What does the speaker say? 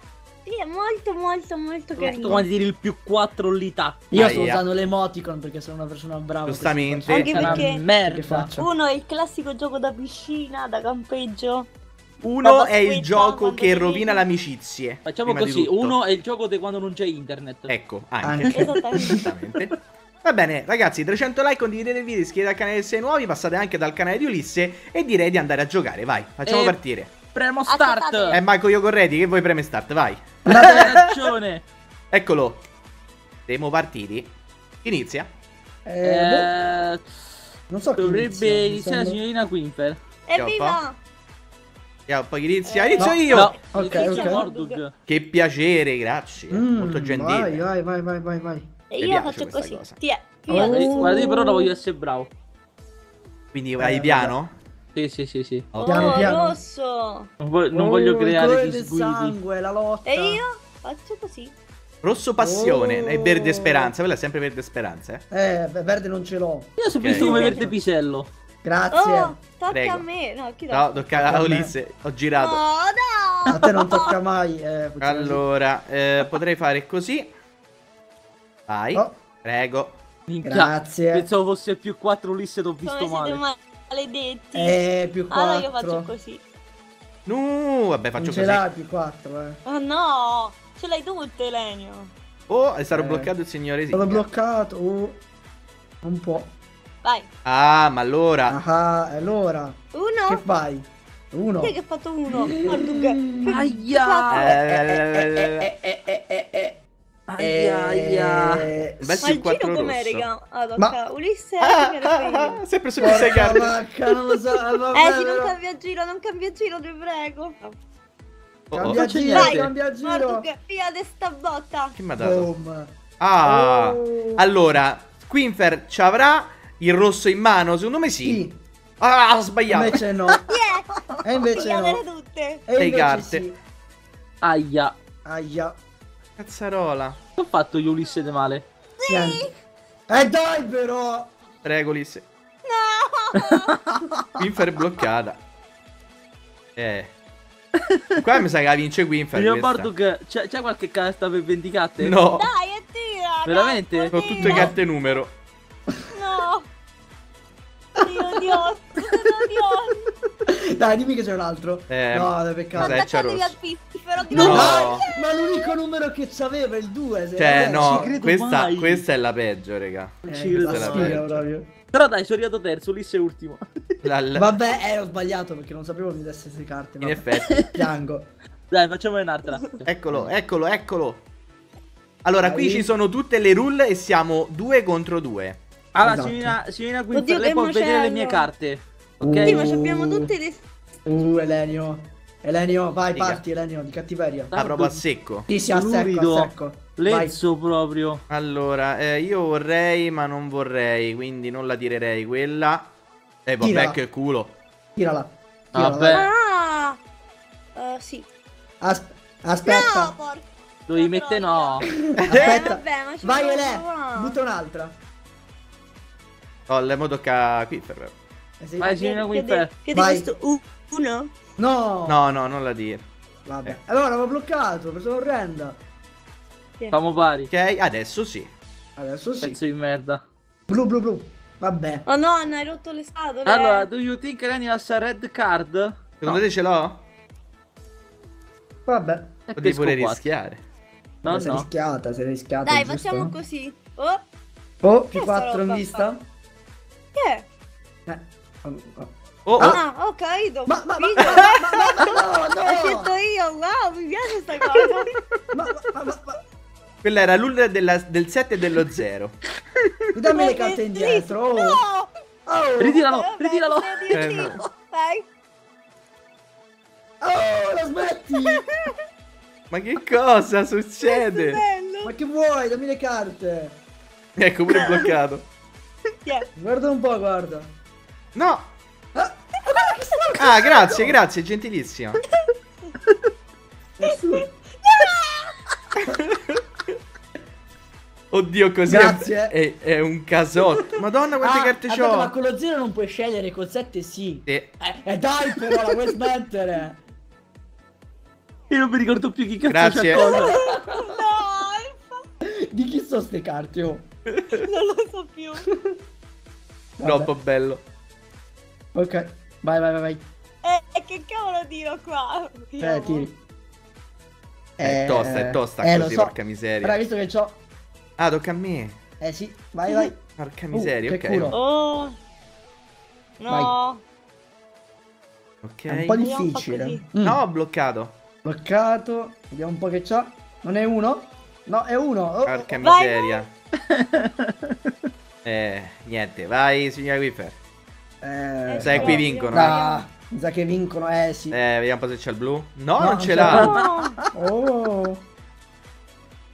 Sì, è molto molto molto carino. quando tiri il più 4 lì ta. Io sto Aia. usando l'emoticon perché sono una persona brava. Giustamente. Anche perché- Che merda. faccio? Uno è il classico gioco da piscina, da campeggio. Uno è il gioco che rovina le amicizie Facciamo così, uno è il gioco di quando non c'è internet. Ecco, anche, Anche. Esattamente. Esattamente. Va bene, ragazzi, 300 like, condividete il video, iscrivetevi al canale se nuovi, passate anche dal canale di Ulisse e direi di andare a giocare, vai, facciamo Eh, partire. Premo Aspettate. start. Eh, Marco, io corredi, che vuoi preme start, vai. Ragione. Eccolo. Siamo partiti. Inizia. Eh, boh, Eh, non so chi dovrebbe iniziare la signorina Quimper. Evviva! Vediamo, poi inizia. Eh, Inizio no, io. No, Ok, inizia ok. Mordug. Che piacere, grazie. Mm, Molto gentile. Vai, vai, vai, vai, vai, vai. E io faccio così. cosa. Ti è. Io Oh. adesso. Guarda, io però ora voglio essere bravo. Quindi vai Eh, piano. Sì, sì, sì, sì. Oh, Piano, piano. rosso. Non, voglio- non Oh, voglio il creare colore del disguidi. sangue, la lotta. E io faccio così. Rosso passione Oh. e verde speranza. Quella è sempre verde speranza, eh. Eh, verde non ce l'ho. Io sono visto come verde pisello. Grazie. Oh, tocca Prego. a me. No, chi No, tocca? tocca a Ulisse. Ho girato. Oh, no! A te non tocca mai. Eh. Allora, eh, potrei fare così. Vai. Oh. Prego. Minchia, Grazie. Pensavo fosse il più 4 Ulisse, t'ho visto Come siete male. maledetti. Eh, più allora io 4. faccio così. No, vabbè, faccio non ce così. l'hai più 4, eh. Oh no! Ce l'hai tutte, Elenio. Oh, è stato Eh. bloccato il signore Sono Sigla. bloccato. Oh. Un po'. Vai. Ah, ma allora. Ah, allora. Che Uno. fai? Uno. Chi è che ha fatto uno? Mordug. Aia! Aia, aia. Beh, Ma sì, il giro com'è, raga? Ah, tocca Ma- Ulisse Ah, ah, ah, sempre lo so. vabbè, Eh sì, non cambia giro, non cambia giro, ti prego. Oh, oh. Cambia giro, niente. cambia giro. Mordug, via de sta botta. Che mi ha dato? Boom. Ah, Oh. allora, Quinfer ci avrà il rosso in mano? Secondo me sì. Sì, Ah, ho sbagliato. invece no. Yeah! E invece no. tutte. E invece carte. sì. Aia. Aia. Cazzarola. Che ho fatto io Ulisse di male? Senti. Eh dai però. Prego, Ulisse. No! Quinfer è bloccata. Eh. Qua mi sa che la vince Quinfer. Signor questa. Mordug, c'è, c'è qualche carta per vendicate? No, Dai, e tira! Veramente? sono tutte carte numero. Dai, dimmi che c'è un altro. Eh, no, è peccato. cos'è? c'è Attaccatevi rosso. al No, No. ma l'unico numero che c'aveva è il 2. Cioè, no, credo questa, questa è la peggio, raga. Eh, ci credo la sfiga peggio. proprio. Però dai, sono arrivato terzo, Ulisse è ultimo. La- la- Vabbè, eh, ho sbagliato perché non sapevo mi desse queste carte. In vabbè. effetti. Piango. Dai, facciamo un'altra. Eccolo, eccolo, eccolo. Allora, qui Dai. ci sono tutte le rule e siamo due contro due. Allora, Esatto. signorina, signorina Oddio, lei può vedere le mie carte. Ok? Uh. Sì, ma ci abbiamo tutte le... Uh, Elenio. Elenio, vai, Figa. parti, Elenio, di cattiveria. Ah, proprio a secco. Sì, sì, a secco, a secco. Vai. Lezzo proprio. Allora, eh, io vorrei, ma non vorrei, quindi non la tirerei quella. Eh, vabbè, che culo. Tirala. Tirala, Vabbè. vai. Ah! Eh, sì. As- No, aspetta. porca Dovevi mettere no. Aspetta. Eh, vabbè, ma ci vai, provo Ele. qua. Butta un'altra. Oh, le mo tocca qui. però. Eh, sì. Vai, Che- signorina che Quinfer. de- Che di Vai. questo u- uno? No. No, no, non la dire. Vabbè. Eh. Allora, avevo bloccato, persona orrenda. Famo pari. Ok, adesso sì. Adesso sì. Pezzo di merda. Blu, blu, blu. Vabbè. Oh nonna, hai rotto le scatole. Allora, do you think Reni has a red card? Secondo te ce l'ho? Vabbè. E Potevi pure rischiare. No, sei no. rischiata, sei rischiata. Dai, giusto? facciamo così. Oh, Oh, più sta 4 in vista. che è? Eh. Oh, oh. Ah, ho capito. Ma, ma, ma, ma, ma, ma, no, L'ho no. scelto io, wow, mi piace sta cosa. Ma, ma, ma, ma, Quella era l'ul della- del 7 e dello 0. dammi le Ma carte indietro. Oh. No! Oh. Ritiralo, Vabbè, ritiralo. Eh, no. Vai. Oh, la smetti. Ma che cosa succede? Ma che vuoi? Dammi le carte. Ecco, pure bloccato. Yeah. Guarda un po', guarda. No! Ah, ah, grazie, grazie, gentilissima. Oddio, così è, è, è, un casotto. Madonna, quante ah, carte c'ho. Ma con lo zero non puoi scegliere, con 7 sì. Sì. Eh, eh dai, però la vuoi smettere. Io non mi ricordo più chi cazzo Grazie. no, Di chi sono ste carte, oh? Non lo so più. Vabbè. Troppo bello. Ok, vai, vai, vai, vai. E e che cavolo tiro qua? Eh, tiri. È tosta, è tosta eh, lo così, so. porca miseria. Però hai visto che c'ho... Ah, tocca a me. Eh sì, vai, vai. Porca Uh, miseria, che ok. culo. Oh. No. Ok. È un po' Vediamo un po' difficile. Mm. No, ho bloccato. Bloccato. Vediamo un po' che c'ha. Non è uno? No, è uno. Oh, Porca oh, Vai, miseria. eh, niente, vai, signora Wiffer. Eh, Sai, qui vincono, io- eh. Ah, mi sa che vincono, eh sì. Eh, vediamo un po' se c'è il blu. No, No, non ce c'è l'ha. No. Oh.